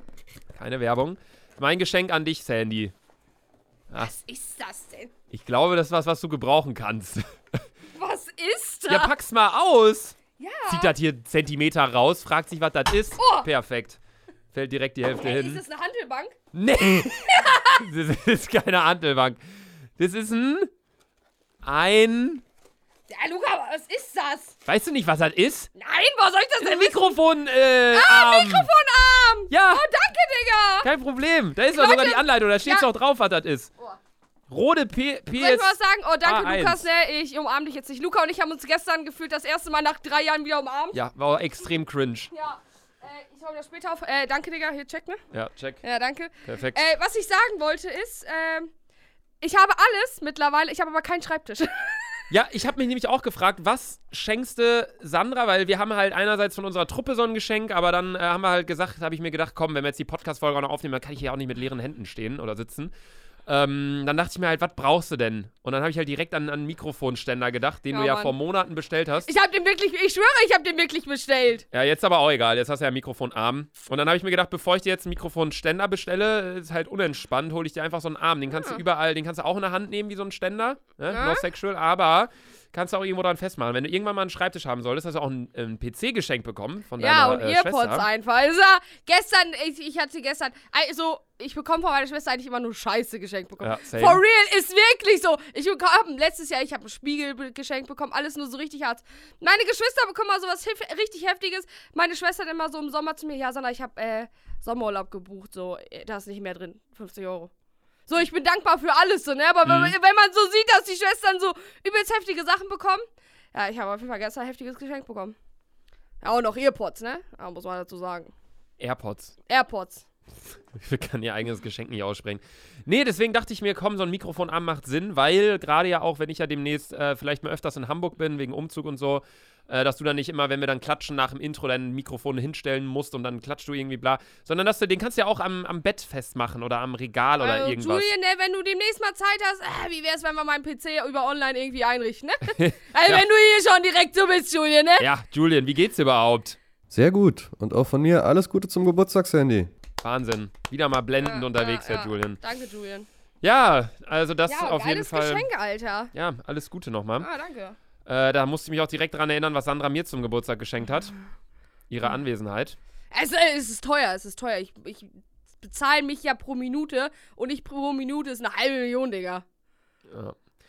Keine Werbung. Mein Geschenk an dich, Sandy. Was ist das denn? Ich glaube, das ist was, was du gebrauchen kannst. Was ist das? Ja, pack's mal aus! Ja. Zieht das hier Zentimeter raus, fragt sich, was das ist. Oh. Perfekt. Fällt direkt die Hälfte Ey, hin. ist das eine Handelbank? Nee. das ist keine Handelbank. Das ist ein. Ein. Ja, Luca, aber was ist das? Weißt du nicht, was das ist? Nein, was soll ich das Ein denn? Mikrofon. Äh, ah, Mikrofonarm! Ja, Oh, danke, Digga! kein Problem. Da ist doch sogar die Anleitung. Da steht Ja. auch drauf, was das ist. Oh. Rode P. P Soll ich mal was sagen? Oh, danke, A1. Lukas. Ne? Ich umarme dich jetzt nicht. Luca und ich haben uns gestern gefühlt das erste Mal nach drei Jahren wieder umarmt. ja, war extrem cringe. Ja. Äh, ich hau mir das später auf. Äh, danke, Digga. Hier, check, ne? Ja, check. Ja, danke. Perfekt. Äh, was ich sagen wollte ist, ähm, ich habe alles mittlerweile, ich habe aber keinen Schreibtisch. Ja, ich habe mich nämlich auch gefragt, was schenkst du Sandra? Weil wir haben halt einerseits von unserer Truppe so ein Geschenk, aber dann äh, haben wir halt gesagt, habe ich mir gedacht, komm, wenn wir jetzt die Podcast-Folge auch noch aufnehmen, dann kann ich hier auch nicht mit leeren Händen stehen oder sitzen. Ähm, dann dachte ich mir halt, was brauchst du denn? Und dann habe ich halt direkt an, an einen Mikrofonständer gedacht, den Ja, du ja Mann. vor Monaten bestellt hast. Ich habe den wirklich, ich schwöre, ich habe den wirklich bestellt. ja, jetzt aber auch egal, jetzt hast du ja einen Mikrofonarm. Und dann habe ich mir gedacht, bevor ich dir jetzt einen Mikrofonständer bestelle, ist halt unentspannt, hole ich dir einfach so einen Arm. Den kannst Ja. du überall, den kannst du auch in der Hand nehmen wie so einen Ständer. Ne? Ah. Ja. No sexual, aber kannst du auch irgendwo dran festmachen. Wenn du irgendwann mal einen Schreibtisch haben solltest, hast du auch einen, einen PC geschenkt bekommen von Ja, deiner und äh, Earpods Schwester. einfach. Also, gestern, ich, ich hatte gestern, also, ich bekomme von meiner Schwester eigentlich immer nur Scheiße geschenkt bekommen. Ja, same. For real, ist wirklich so. Ich bekam letztes Jahr, ich habe einen Spiegel be- geschenkt bekommen, alles nur so richtig hart. Meine Geschwister bekommen mal sowas hef richtig Heftiges. Meine Schwester hat immer so im Sommer zu mir, ja, Sandra, ich habe äh, Sommerurlaub gebucht, so, äh, da ist nicht mehr drin, 50 Euro. So, ich bin dankbar für alles, so, ne? Aber wenn, Mhm. man- wenn man so sieht, dass die Schwestern so übelst heftige Sachen bekommen. Ja, ich habe auf jeden Fall gestern ein heftiges Geschenk bekommen. Ja, und auch Earpods, ne? Aber muss man dazu sagen. Airpods. AirPods. Wir können ihr eigenes Geschenk nicht aussprechen. Nee, deswegen dachte ich mir, komm, so ein Mikrofonarm macht Sinn, weil gerade ja auch, wenn ich ja demnächst äh, vielleicht mal öfters in Hamburg bin, wegen Umzug und so, äh, dass du dann nicht immer, wenn wir dann klatschen nach dem Intro, dein Mikrofon hinstellen musst und dann klatscht du irgendwie bla, sondern dass du den kannst du ja auch am, am Bett festmachen oder am Regal oder also, irgendwas. Julian, ne, wenn du demnächst mal Zeit hast, äh, wie wär's, wenn wir meinen PC über online irgendwie einrichten, ne? also, wenn du hier schon direkt so bist, Julian, ne? Ja, Julian, wie geht's dir überhaupt? Sehr gut. Und auch von mir alles Gute zum Geburtstag, Sandy. Wahnsinn. Wieder mal blendend Ja, unterwegs, Äh, ja, Herr ja. Julian. Danke, Julian. Ja, also das ja, auf jeden geiles Fall. Geschenk, Alter. Ja, alles Gute nochmal. Ah, danke. Äh, da musste ich mich auch direkt dran erinnern, was Sandra mir zum Geburtstag geschenkt hat. Ah. Ihre Anwesenheit. Es, äh, es ist teuer, es ist teuer. Ich, ich bezahle mich ja pro Minute und ich pro Minute ist eine halbe Million, Digga. Ja,